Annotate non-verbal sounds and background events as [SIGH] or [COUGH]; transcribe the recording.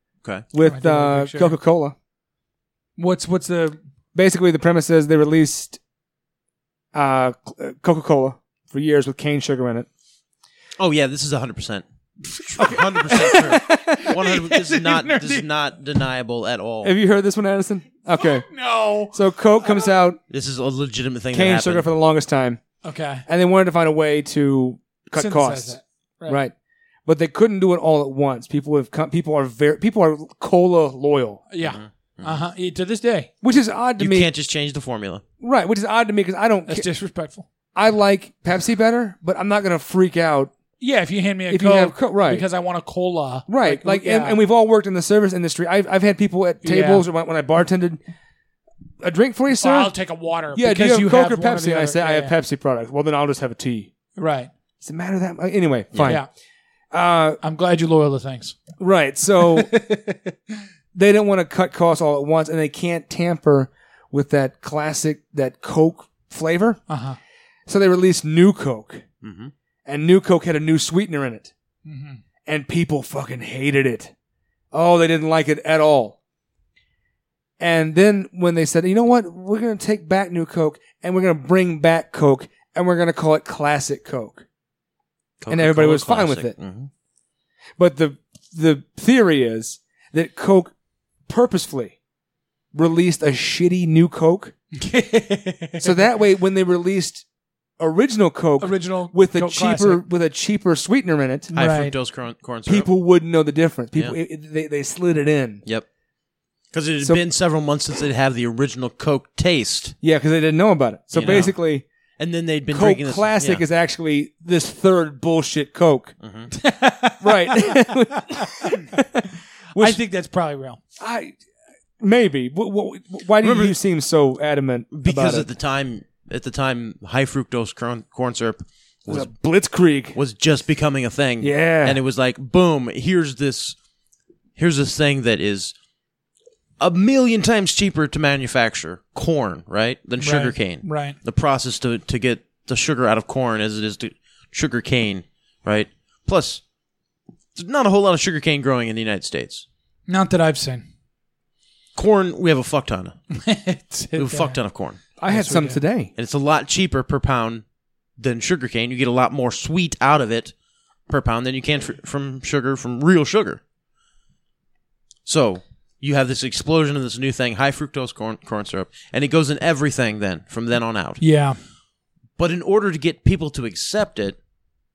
Oh, okay. I with do love uh, Big Sugar. Coca Cola. What's what's the basically the premise is they released uh, Coca Cola for years with cane sugar in it. Oh yeah, this is hundred percent. Hundred percent [LAUGHS] true. One hundred. This is not. This is not deniable at all. Have you heard this one, Addison? Okay, no? so Coke comes out This is a legitimate thing. cane that sugar for happened. the longest time, Okay, and they wanted to find a way to cut Synthesize costs, that. right. But they couldn't do it all at once. People have come, people are very people are cola loyal, Yeah. Uh huh. To this day, which is odd to You me, can't just change the formula. right? Which is odd to me because I don't. that's ca- disrespectful. I like Pepsi better, but I'm not gonna freak out Yeah, if you hand me a If you coke, have Coke, right. because I want a cola, Right. Like, and, yeah. and we've all worked in the service industry. I've, I've had people at Yeah. tables or when, when I bartended, a drink for you, Or sir? I'll take a water. yeah, do because you have Coke one or the Pepsi? And I other. say, I Yeah, have Pepsi products. Well, then I'll just have a tea. yeah. Right. Does it matter that much? Anyway, fine. Yeah. Uh, I'm glad you're loyal to things. [LAUGHS] right. So they don't want to cut costs all at once and they can't tamper with that classic, that Coke flavor. Uh huh. So they released New Coke. Mhm. And New Coke had a new sweetener in it. And people fucking hated it. Oh, they didn't like it at all. And then when they said, you know what? We're going to take back New Coke and we're going to bring back Coke and we're going to call it Classic Coke. And everybody was fine with it. Mhm. But the, the theory is that Coke purposefully released a shitty New Coke. [LAUGHS] so that way, when they released original Coke, Original with a Coke cheaper Classic. with a cheaper sweetener in it, High Right. fructose corn, corn syrup. people wouldn't know the difference. People Yeah. it- it- they they slid it in, Yep. Because it had So- been several months since they'd have the original Coke taste, Yeah, because they didn't know about it. So You know. basically, and then they'd been Coke drinking this, Classic yeah. is actually this third bullshit Coke. Mm-hmm. [LAUGHS] right. [LAUGHS] I think that's probably real. I maybe. Wh- wh- why do Remember- you seem so adamant because about at the time, at the time, high fructose corn, corn syrup it? was Blitzkrieg. was just becoming a thing. Yeah. and it was like, boom! Here's this, here's this thing that is a million times cheaper to manufacture corn, right, than sugar cane. Right. The process to to get the sugar out of corn as it is to sugar cane, right? Plus, there's not a whole lot of sugar cane growing in the United States. Not that I've seen. Corn, we have a fuck ton. Of, [LAUGHS] it's, we have a fuck ton of corn. I had some today. and it's a lot cheaper per pound than sugarcane. You get a lot more sweet out of it per pound than you can fr- from sugar, from real sugar. So you have this explosion of this new thing, high fructose corn, corn syrup, and it goes in everything then from then on out. Yeah. But in order to get people to accept it